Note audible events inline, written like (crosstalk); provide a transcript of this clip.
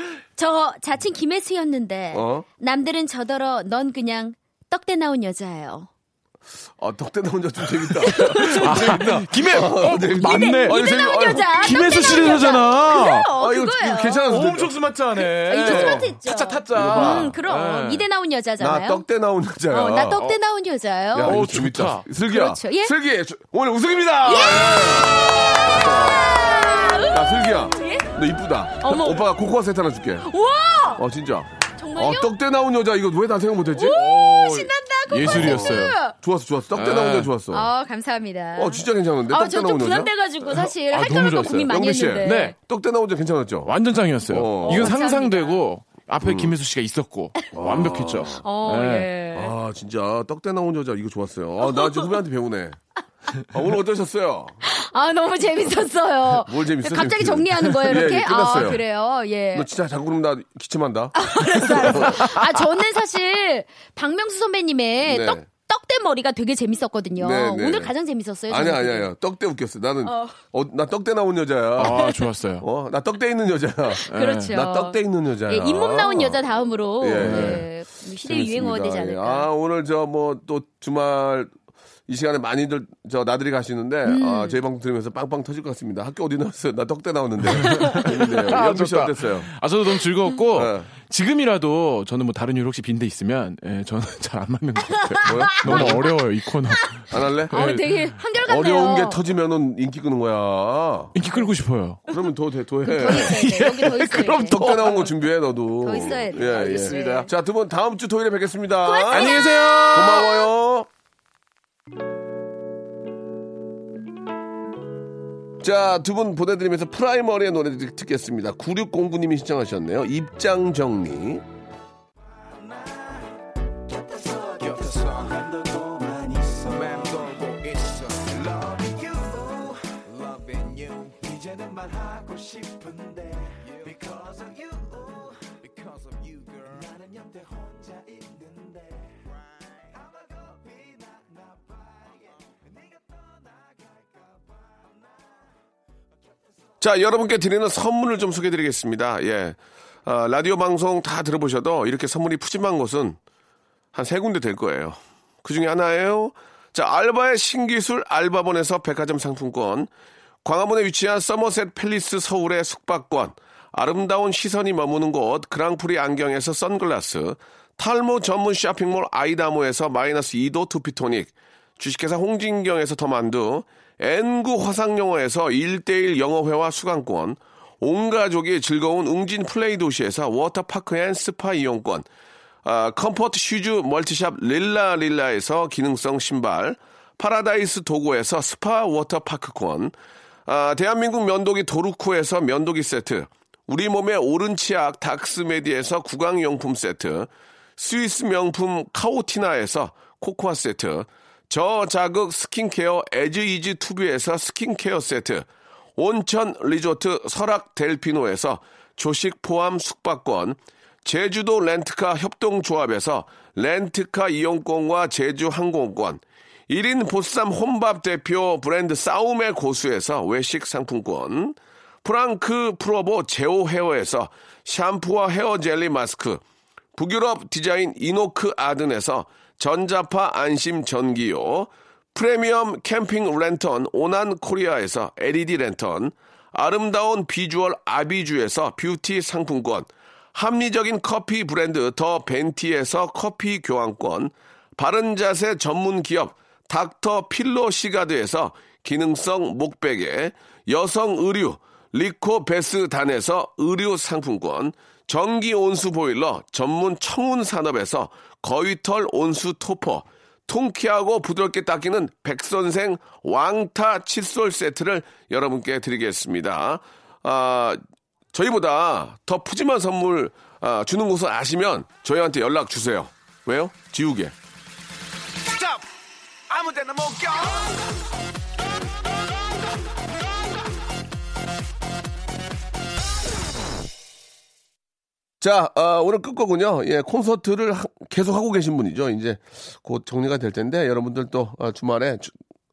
저 자칭 김혜수였는데 어? 남들은 저더러 넌 그냥 떡대 나온 여자예요. 아, 덕대 나온 여자 좀 재밌다. 아, 재밌다. 김해 어, 맞네. 아니, 재밌- 그 아니, 여자. 어, 김혜수 시리즈잖아. 아, 이거, 이거 괜찮은데. 엄청 스마트 하네. 아, 이거 스마트했죠. 타짜 네. 타짜. 음, 그럼 이대 나온 네. 나 여자잖아요. 떡대 나온 여자야. 어, 나 떡대 나온 여자예요. 야, 어, 이거 재밌다. 좋다. 슬기야. 그렇죠. 예? 슬기, 주- 오늘 우승입니다! 야, 슬기야. 너 이쁘다. 예? 어머. 오빠가 코코아 세트 하나 줄게. 우와! 어, 진짜. 정말요? 어, 떡대 나온 여자, 이거 왜 난 생각 못했지? 어, 오, 신난다. 고마워요. 예술이었어요. 좋았어, 좋았어. 떡대 나온 여자 좋았어. 어, 감사합니다. 어, 진짜 괜찮은데? 아, 떡대 저 좀 나온 여자? 분한돼가지고 사실 아, 할 너무 거할 거 좋았어요. 고민 많이 영미 씨. 했는데. 네. 떡대 나온 여자 괜찮았죠? 완전 짱이었어요. 음. 어. 이건 어, 감사합니다. 상상되고 앞에 김혜수 씨가 있었고 완벽했죠. 어, 네. 예. 아, 진짜. 떡대 나온 여자 이거 좋았어요. 아, 나 지금 후배한테 배우네. 아, 오늘 어떠셨어요? 아, 너무 재밌었어요. (laughs) 그 뭘 재밌어요? 갑자기 정리하는 거예요, 예, 이렇게? 예, 끝났어요. 아, 그래요? 예. 너 진짜 자꾸 그러면 나 기침한다. 아, 저는 사실 박명수 선배님의 네. 떡, 떡대 머리가 되게 재밌었거든요. 네, 네. 오늘 가장 재밌었어요. 아니야, 저는. 아니야, 아니야. 떡대 웃겼어. 나는, 어. 어, 나 떡대 나온 여자야. 아 좋았어요. 어, 나 떡대 있는 여자야. 그렇죠. 아, 나 떡대 있는 여자야. 예, 잇몸 나온 여자 다음으로 예, 예, 시대 재밌습니다. 유행어가 되지 예. 않을까. 아, 오늘 저 뭐 또 주말 이 시간에 많이들 저 나들이 가시는데 음. 아, 저희 방송 들으면서 빵빵 터질 것 같습니다. 학교 어디 나왔어요? 나 떡대 (laughs) 나오는데. 재밌네요. 아, 영주 씨 좋다. 어땠어요? 아 저도 너무 즐거웠고 네. 지금이라도 저는 뭐 다른 일 혹시 빈데 있으면 예, 저는 (laughs) 잘 안 맞는 것 같아요. 너무 어려워요 이 코너. 안 할래? 어, 되게 한결같네요. 아, 예. 어려운 게 터지면은 인기 끄는 거야. 인기 끌고 싶어요. 그러면 더, 돼, 더 해. 더 있어야 (laughs) 돼. 여기 더 있어야 예, 그럼 돼. 덕대 나온 거 준비해, 너도. 더 있어야 돼. 예, 예. 알겠습니다. 자, 두 분 다음 주 토요일에 뵙겠습니다. 안녕히 계세요. 고마워요. 자, 두 분 보내드리면서 프라이머리의 노래 듣- 듣겠습니다. 9609님이 신청하셨네요. 입장 정리. 자, 여러분께 드리는 선물을 좀 소개해 드리겠습니다. 예. 아, 라디오 방송 다 들어보셔도 이렇게 선물이 푸짐한 곳은 한 세 군데 될 거예요. 그 중에 하나예요. 자, 알바의 신기술 알바본에서 백화점 상품권, 광화문에 위치한 서머셋 팰리스 서울의 숙박권, 아름다운 시선이 머무는 곳 그랑프리 안경에서 선글라스, 탈모 전문 쇼핑몰 아이다모에서 마이너스 2도 투피토닉, 주식회사 홍진경에서 더만두, N구 화상영어에서 1대1 영어회화 수강권, 온 가족이 즐거운 웅진 플레이 도시에서 워터파크 앤 스파 이용권, 아, 컴포트 슈즈 멀티샵 릴라 릴라에서 기능성 신발, 파라다이스 도고에서 스파 워터파크권, 아, 대한민국 면도기 도루코에서 면도기 세트, 우리 몸의 오른 치약 닥스메디에서 구강용품 세트, 스위스 명품 카오티나에서 코코아 세트, 저자극 스킨케어 에즈이지 투비에서 스킨케어 세트, 온천 리조트 설악 델피노에서 조식 포함 숙박권, 제주도 렌트카 협동조합에서 렌트카 이용권과 제주 항공권, 1인 보쌈 혼밥 대표 브랜드 싸움의 고수에서 외식 상품권, 프랑크 프로보 제오 헤어에서 샴푸와 헤어 젤리 마스크, 북유럽 디자인 이노크 아든에서 전자파 안심 전기요, 프리미엄 캠핑 랜턴 오난 코리아에서 LED 랜턴, 아름다운 비주얼 아비주에서 뷰티 상품권, 합리적인 커피 브랜드 더 벤티에서 커피 교환권, 바른 자세 전문 기업 닥터 필로 시가드에서 기능성 목베개, 여성 의류 리코 베스단에서 의류 상품권, 전기 온수 보일러 전문 청운 산업에서 거위털 온수 토퍼, 통키하고 부드럽게 닦이는 백선생 왕타 칫솔 세트를 여러분께 드리겠습니다. 아, 저희보다 더 푸짐한 선물 아, 주는 곳을 아시면 저희한테 연락 주세요. 왜요? 지우개. Stop! 아무 데나 못 가! 자, 아, 오늘 끝거군요. 예, 콘서트를 하- 계속 하고 계신 분이죠. 이제 곧 정리가 될 텐데 여러분들 또 아, 주말에 주-